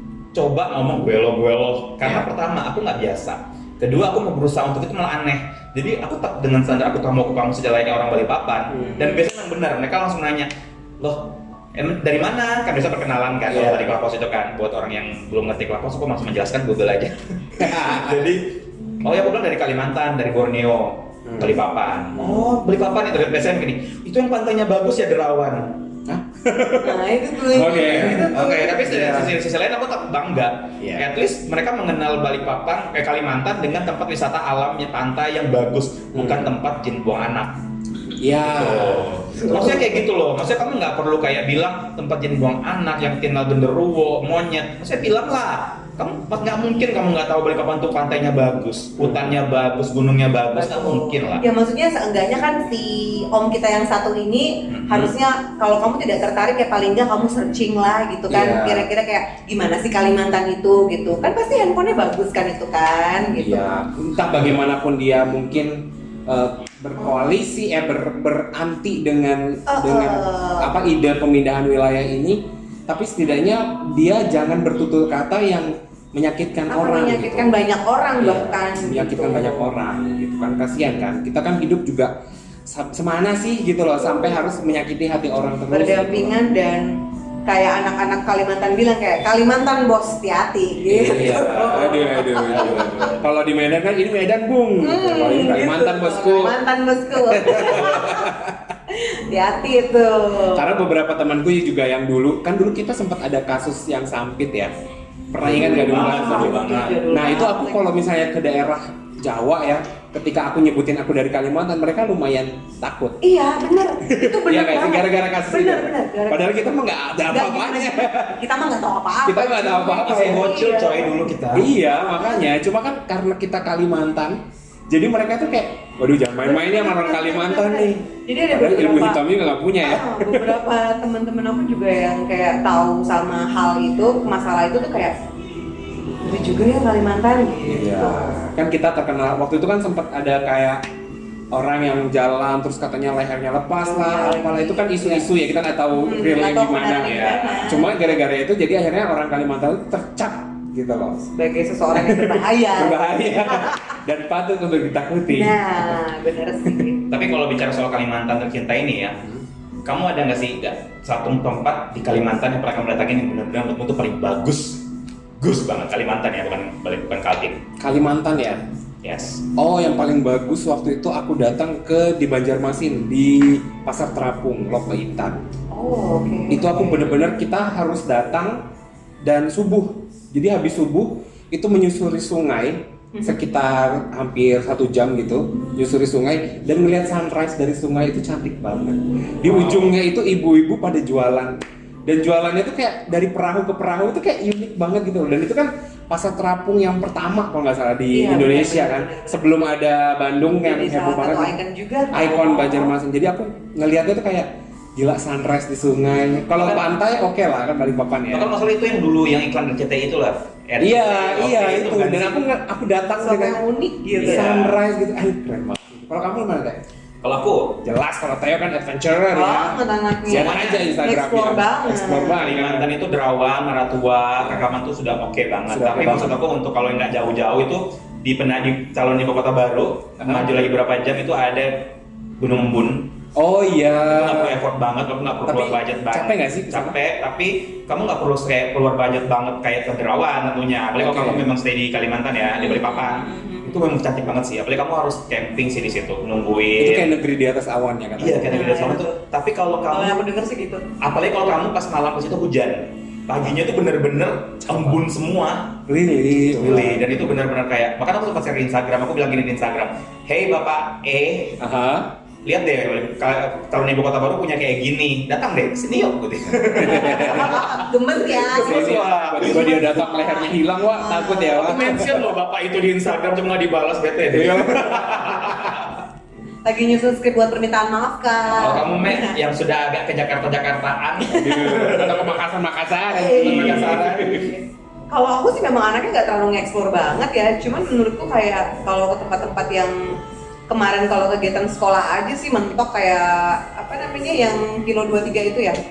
coba ngomong gue lo, gue lo. Iya. Karena pertama aku nggak biasa. Kedua aku mau berusaha untuk itu malah aneh. Jadi aku tetap dengan standar aku kamu aku kamu sejalannya orang Balikpapan. Hmm. Dan biasanya yang benar mereka langsung nanya, loh em- dari mana? Kan biasa perkenalan kan, Iya. kalau tadi Clubhouse itu kan buat orang yang belum ngerti Clubhouse, aku langsung menjelaskan Google aja. Jadi, oh ya aku bilang dari Kalimantan, dari Borneo, Hmm. Balikpapan. Oh, Balikpapan itu biasanya begini. Itu yang pantainya bagus ya Derawan. Nah, itu tuh. Oke. Itu tuh. Oke, tapi dari Iya. sisi, sisi lain aku tak bangga. Iya. At least mereka mengenal Balikpapan kayak Kalimantan dengan tempat wisata alamnya pantai yang bagus, bukan tempat jin buang anak. Ya. Gitu. Maksudnya kayak gitu loh. Maksudnya kamu nggak perlu kayak bilang tempat yang buang anak, yang kenal genderuwo, monyet. Maksudnya bilang lah. Kamu pas nggak mungkin kamu nggak tahu Balikpapan tuh pantainya bagus, hutannya bagus, gunungnya bagus, nggak mungkin lah. Ya maksudnya seenggaknya kan si om kita yang satu ini Mhm. harusnya kalau kamu tidak tertarik ya paling nggak kamu searching lah gitu Iya. kan kira-kira kayak gimana sih Kalimantan itu gitu kan pasti handphonenya bagus kan itu kan gitu. Iya. Entah bagaimanapun dia mungkin eh, berkoalisi eh ber, beranti dengan Eh, dengan eh. apa ide pemindahan wilayah ini, tapi setidaknya dia jangan bertutur kata yang menyakitkan Apa orang. menyakitkan gitu. banyak orang Iya, bahkan. menyakitkan gitu. banyak orang gitu kan kasihan kan kita kan hidup juga sa- semana sih gitu loh sampai harus menyakiti hati orang terus gitu Berdampingan dan kayak anak-anak Kalimantan bilang kayak Kalimantan bos hati-hati gitu. Iya, aduh, aduh, aduh. Kalau di Medan kan ini Medan bung, Hmm, kalau ini gitu. Kalimantan bosku. Kalimantan bosku. hati-hati itu. Karena beberapa temanku juga yang dulu, kan dulu kita sempat ada kasus yang sampit ya. Pernah ingat gak Iya, dulu? Dulu Mas? banget, dulu banget. Nah itu aku kalau misalnya ke daerah Jawa ya, ketika aku nyebutin aku dari Kalimantan, mereka lumayan takut. Iya benar, itu benar Iya kayak sih, banget. gara-gara kasus benar, itu. Benar, gara- Padahal kita mah nggak ada Nggak, gitu. apa-apanya. Kita mah nggak tahu apa-apa. Kita nggak tahu apa-apa Masih ya. bocil Iya. coy dulu kita. Iya makanya. Cuma kan karena kita Kalimantan, jadi mereka tuh kayak, waduh jangan main-main ya sama orang Kalimantan nih. Iya, Jadi ada Padahal ilmu beberapa- hitamnya nggak punya ya. Ah, beberapa teman-teman aku juga yang kayak tahu sama hal itu, masalah itu tuh kayak itu juga ya Kalimantan gitu. Iya. Kan kita terkenal waktu itu kan sempat ada kayak orang yang jalan terus katanya lehernya lepas lah Iya. apalah itu kan isu-isu ya kita nggak tahu Hmm, realnya nggak tahu gimana benar ya gimana. cuma gara-gara itu jadi akhirnya orang Kalimantan itu tercap gitu loh Sebagai seseorang yang berbahaya. berbahaya dan patut untuk ditakuti Nah, Iya. benar sih. Tapi kalau bicara soal Kalimantan tercinta ini ya, Hmm. kamu ada nggak sih nggak, satu tempat di Kalimantan yang pernah kamu datangin yang benar-benar menurutmu tuh paling bagus, gus banget Kalimantan ya bukan balik bukan Kaltim. Kalimantan ya Yes. oh yang paling bagus waktu itu aku datang ke di Banjarmasin di pasar terapung Lok Baitan Oh, oke. itu aku bener-bener kita harus datang dan subuh jadi habis subuh itu menyusuri sungai Mm-hmm. sekitar hampir satu jam gitu menyusuri sungai dan melihat sunrise dari sungai itu cantik banget di Wow. ujungnya itu ibu-ibu pada jualan dan jualannya tuh kayak dari perahu ke perahu itu kayak unik banget gitu loh dan itu kan pasar terapung yang pertama kalau nggak salah di Iya, Indonesia benar, kan benar. sebelum ada Bandung yang Jadi heboh salah banget satu icon juga. kan. tuh. ikon Banjarmasin. Jadi aku ngelihatnya tuh kayak gila sunrise di sungai. Kalau pantai oke lah kan balik papan ya. Bukan masalah itu yang dulu yang iklan RCTI itu lah. Iya, iya Oke, itu. bukan Dan sih. aku nge- aku datang Sesuatu dengan yang unik gitu. Iya. sunrise gitu. Aduh keren banget. Kalau kamu gimana Teh? kalau aku Jelas kalau Teo kan adventurer ya. Iya. Banget anaknya. Siapa aja Instagramnya? Oh, iya. Explore banget. Iya. Explore banget. Kalimantan itu Derawan, Maratua, Rekaman tuh sudah oke banget. Sudah Tapi oke maksud aku untuk kalau yang nggak jauh-jauh itu di pernah di calon ibu kota baru maju lagi berapa jam itu ada Gunung Embun. Oh iya. Itu nggak ya? perlu effort banget, kamu nggak perlu Tapi keluar budget banget. capek nggak sih? Capek, tapi kamu nggak perlu kayak keluar budget banget kayak ke Derawan tentunya. Apalagi kalau Oke. Hmm. kamu memang stay di Kalimantan ya, di Balikpapan. Itu memang cantik banget sih. Apalagi kamu harus camping sih di situ, nungguin. Itu kayak negeri di atas awan ya katanya. Iya, kayak negeri di sana tuh. Tapi kalau Kalau yang kamu aku denger sih gitu. apalagi kalau kamu pas malam ke situ hujan paginya tuh bener-bener embun semua Really? Really. dan itu benar-benar kayak makanya aku sempat share di Instagram aku bilang gini di Instagram hey bapak eh Aha. lihat deh kalau calon ibu kota baru punya kayak gini datang deh sini yuk gitu gemes ya Gemes. iya. Ini Wah. tiba-tiba dia datang lehernya hilang wah takut ya aku wah. mention loh bapak itu di Instagram cuma dibalas bete deh Iya. lagi nyusun skrip buat permintaan maaf kak kalau kamu Mek, yang sudah agak ke Jakarta Jakartaan Datang ke Makassar Makassar. Iya. Makassar Kalau aku sih memang anaknya nggak terlalu nge-explore banget ya, cuman menurutku kayak kalau ke tempat-tempat yang kemarin kalau kegiatan sekolah aja sih mentok kayak apa namanya yang kilo 23 itu ya.